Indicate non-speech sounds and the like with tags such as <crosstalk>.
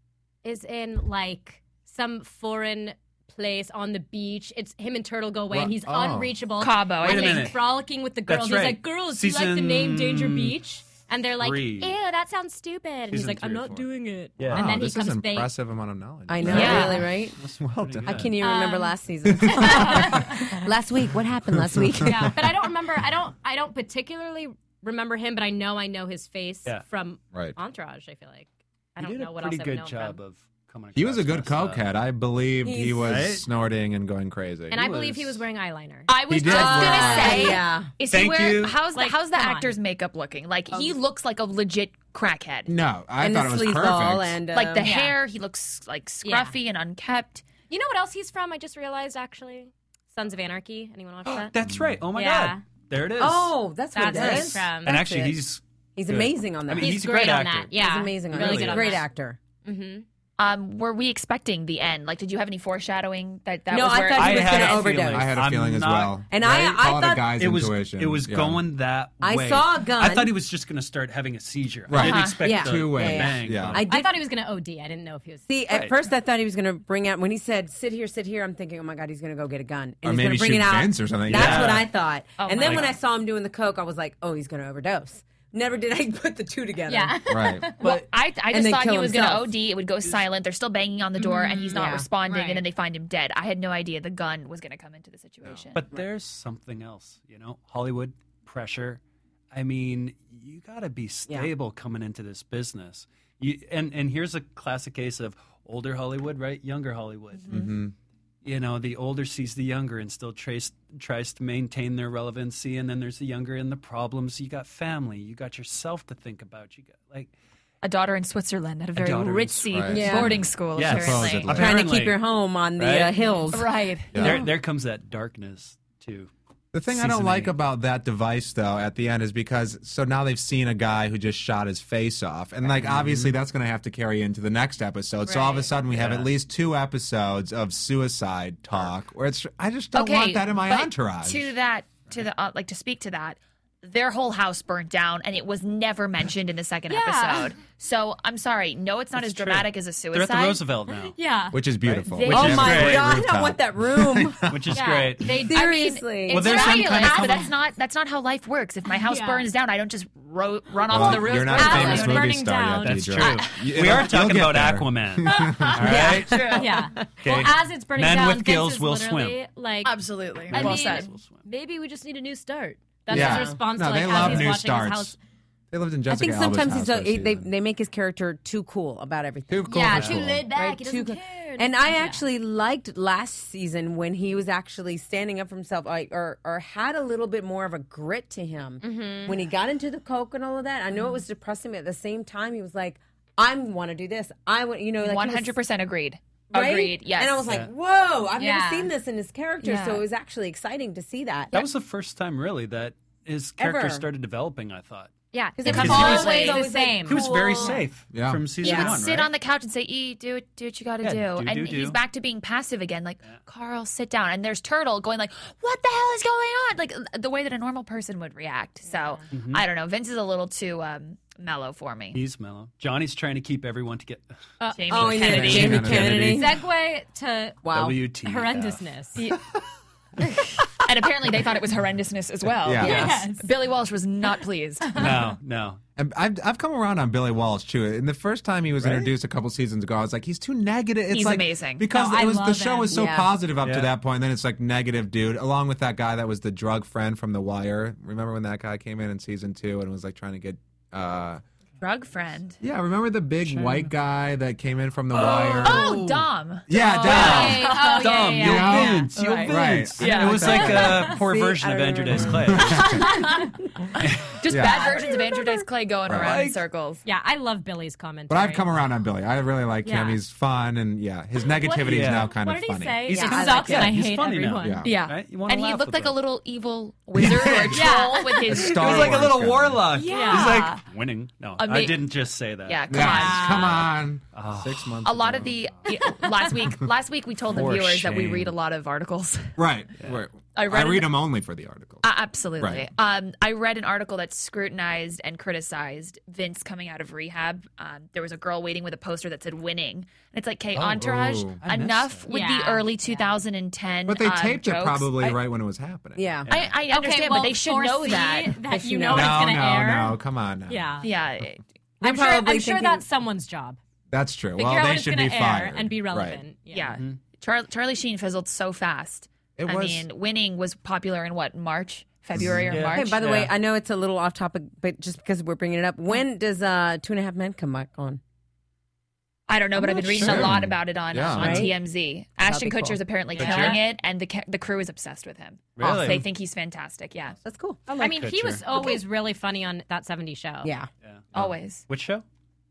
is in like some foreign place on the beach. It's him and Turtle go away, and Right. he's Oh. unreachable. Cabo, I and Wait a he's minute. frolicking with the That's girls. right. He's like, "Girls, do you like the Season name Danger Beach?" And they're like, three. "Ew, that sounds stupid." And he's Season like, three "I'm or not four. doing it." Yeah. And Wow, then he this comes is an back. impressive amount of knowledge. I know, Yeah. really, right? Well done. I can't even remember Um, last <laughs> season. last week, what happened last week? yeah, but I don't remember. I don't. I don't particularly remember him, but I know I know his face Yeah. from Right. Entourage. I feel like I You don't did know a what pretty else I've good known job from. of coming. He was a across good to us, uh, cokehead. I believed he He's- was Right? snorting and going crazy. and I believe was- he was wearing eyeliner. I was did just wear gonna eyeliner. say, uh, Yeah. is he Thank wearing? you. How's Like, the how's the come on. actor's makeup looking? Like he looks like a legit crackhead. no, I Um, and the thought it was perfect. sleazeball and um, like the Yeah. hair, he looks like scruffy and unkempt. You know what else he's from? I just realized actually, Sons of Anarchy. Anyone watch that? That's right. Oh my Yeah. god, there it is. Oh, that's what That's it where is. he's from. and actually, it. he's He's Good. amazing on that. I mean, he's, he's a great, great on actor. that. Yeah, He's amazing on really that. good on Great that. actor. Mm-hmm. Um, were we expecting the end? Like, did you have any foreshadowing that that No, was I where? thought I he was had gonna a overdose. feeling. I had a I'm feeling as not- well. And I- I Call it a thought- guy's it was intuition. it was Yeah. going that I way. saw a gun. I thought he was just going to start having a seizure. Right. I didn't Uh-huh. expect Yeah. the, Two the ways. bang. Yeah. but- I I did thought he was going to OD. Oh, I <laughs> didn't know if he was. see. At first, I thought he was going to bring out when he said "sit here, sit here." I'm thinking, oh my god, he's going to go get a gun and Or he's maybe going to bring shoot it out. Vince or something. That's Yeah. what I thought. Oh and my then when God. I saw him doing the coke, I was like, oh, he's going to overdose. Never did I <laughs> put the two together. Yeah. <laughs> <laughs> right. well, I, I and just then thought he kill was himself. going to OD. It would go silent. They're still banging on the door, and he's not Yeah. responding. Right. And then they find him dead. I had no idea the gun was going to come into the situation. But there's something else, you know, Hollywood pressure. I mean, you got to be stable coming into this business. You, and and here's a classic case of older Hollywood, right? Younger Hollywood. Mm-hmm. Mm-hmm. Mhm. You know, the older sees the younger and still trace, tries to maintain their relevancy. And then there's the younger and the problems. You got family, you got yourself to think about. You got like a daughter in Switzerland at a very daughter in ritzy Switzerland. Yeah. boarding school, Yes. apparently. Trying to Supposedly. keep Apparently. your home on the Right? uh, hills. Right. there there comes that darkness too. The thing I Season don't like eight. about that device, though, at the end is because so now they've seen a guy who just shot his face off. And, like, obviously Mm-hmm. that's going to have to carry into the next episode. So all of a Right. sudden we have at least two episodes of suicide talk where it's, I just don't okay, want that in my but entourage. To that, to the uh, like to speak to that, their whole house burnt down, and it was never mentioned in the second episode. So I'm sorry, no, it's not as true. dramatic as a They're suicide. at the Roosevelt now, Yeah. which is beautiful. They- which Oh is my great god, I rooftop. don't want that <laughs> room. which is yeah. great. They, Seriously. I mean, Well, It's there's some fabulous, kind of but common- that's not that's not how life works. If my house Yeah. burns down, I don't just ro- run off Well, to the roof. You're not a Absolutely. famous movie Burning star down. yet. That's Deidre. true. You- we it'll- are you'll talking get about there. <laughs> Aquaman. All right. yeah. Well, as it's burning Men down, with Vince gills is will literally, swim. Like Absolutely. I well mean, said. Maybe we just need a new start. That's Yeah. his response No, to like they as love he's new watching starts. his house. They lived in I Jessica think Alba's sometimes he's house a, this he, they, season. they make his character too cool about everything. Too cool yeah, for too school. laid back. Right, He too doesn't cool. care. And I actually liked last season when he was actually standing up for himself, like, or or had a little bit more of a grit to him Mm-hmm. when he got into the coke and all of that. I know it was depressing, but at the same time, he was like, "I want to do this. I want, you know, like he was- One hundred percent agreed. right? Agreed. Yes. And I was like, "Whoa, I've Yeah. never seen this in his character." So it was actually exciting to see that. That was the first time, really, that his character Ever. started developing. I thought yeah, Because it it comes was all always- way the always, like, same. he was very Cool. safe Yeah. from season he would one. sit right? on the couch and say, "E, do it, do what you got to Yeah, do," do, and do, he's do. back to being passive again. Like, Carl, sit down. And there's Turtle going like, "What the hell is going on?" Like uh, the way that a normal person would react. So Mm-hmm. I don't know. Vince is a little too um, mellow for me. He's mellow. Johnny's trying to keep everyone to get <laughs> Jamie oh, and Kennedy. Jamie Jamie Kennedy. Segue to Wow. WT horrendousness. <laughs> and apparently they thought it was horrendousness as well. Yeah. Yes. Billy Walsh was not pleased. <laughs> <laughs> No, no. And I've, I've come around on Billy Walsh too. And the first time he was introduced a couple seasons ago, I was like, he's too negative. It's He's like, amazing. because No, I it was the love show him. was so Yeah. positive up to Yeah. that point. Then it's like negative, dude. Along with that guy that was the drug friend from The Wire. Remember when that guy came in in season two and was like trying to get. Uh, Drug friend. yeah, remember the big white guy that came in from The Wire? Oh, Dom. Yeah, Right. Dom. Oh, yeah, Dumb, yeah, you yeah. yeah. Vince, you Right. Vince. Right. Yeah. It was like uh, a <laughs> poor See, version I of remember Andrew Dice now. Clay. Just Yeah. bad versions of Andrew Dice Clay going around in Like- circles. Yeah, I love Billy's comment. But I've come around on Billy. I really like him. Yeah. He's fun, and yeah, his negativity is Yeah. now kind What of did he funny. say? He's yeah, funny. I sucks Yeah, and I he's hate funny now. everyone. Yeah. <laughs> Yeah. Right? You wanna And he laugh looked with like a him. little evil wizard or <laughs> a troll with his. Star It was like a Wars little guy. warlock. Yeah. He's like winning. No, I, mean- didn't just say that. Yeah, come Yeah, on. come on. Oh. Six months. a lot of <laughs> the yeah, last week last week we told the For viewers that we shame. read a lot of articles Right. Right. I I read, read an, them only for the article. Uh, absolutely. Right. Um, I read an article that scrutinized and criticized Vince coming out of rehab. Um, there was a girl waiting with a poster that said "winning," and it's like, "Okay, entourage, Oh, ooh. I missed enough that. with the Yeah, early 2010." But they um, taped it jokes. probably right when it was happening. Yeah. I, I understand, okay, well, but they should know foresee that. They That should you know know it's No, going to no, air. no. Come on. Now. Yeah. Yeah, it- I'm sure, They're I'm probably sure thinking- that's someone's job. That's true. Figure well, out they when it's should going to be air fired. and be Right. Mm-hmm. relevant. yeah. Char- Charlie Sheen fizzled so fast. It I was- mean, winning was popular in what March, February, or Yeah. March. Hey, Hey, by the way, Yeah. I know it's a little off topic, but just because we're bringing it up, when does uh, Two and a Half Men come back on? I don't know, but I've been not reading sure. a lot about it on Yeah. on Right? TMZ. Ashton be cool. Kutcher's apparently Kutcher? killing it, and the ca- the crew is obsessed with him. Really? They think he's fantastic. Yeah, That's cool. I mean, he Kutcher. was always really funny on that 70 show. yeah. always. Which show?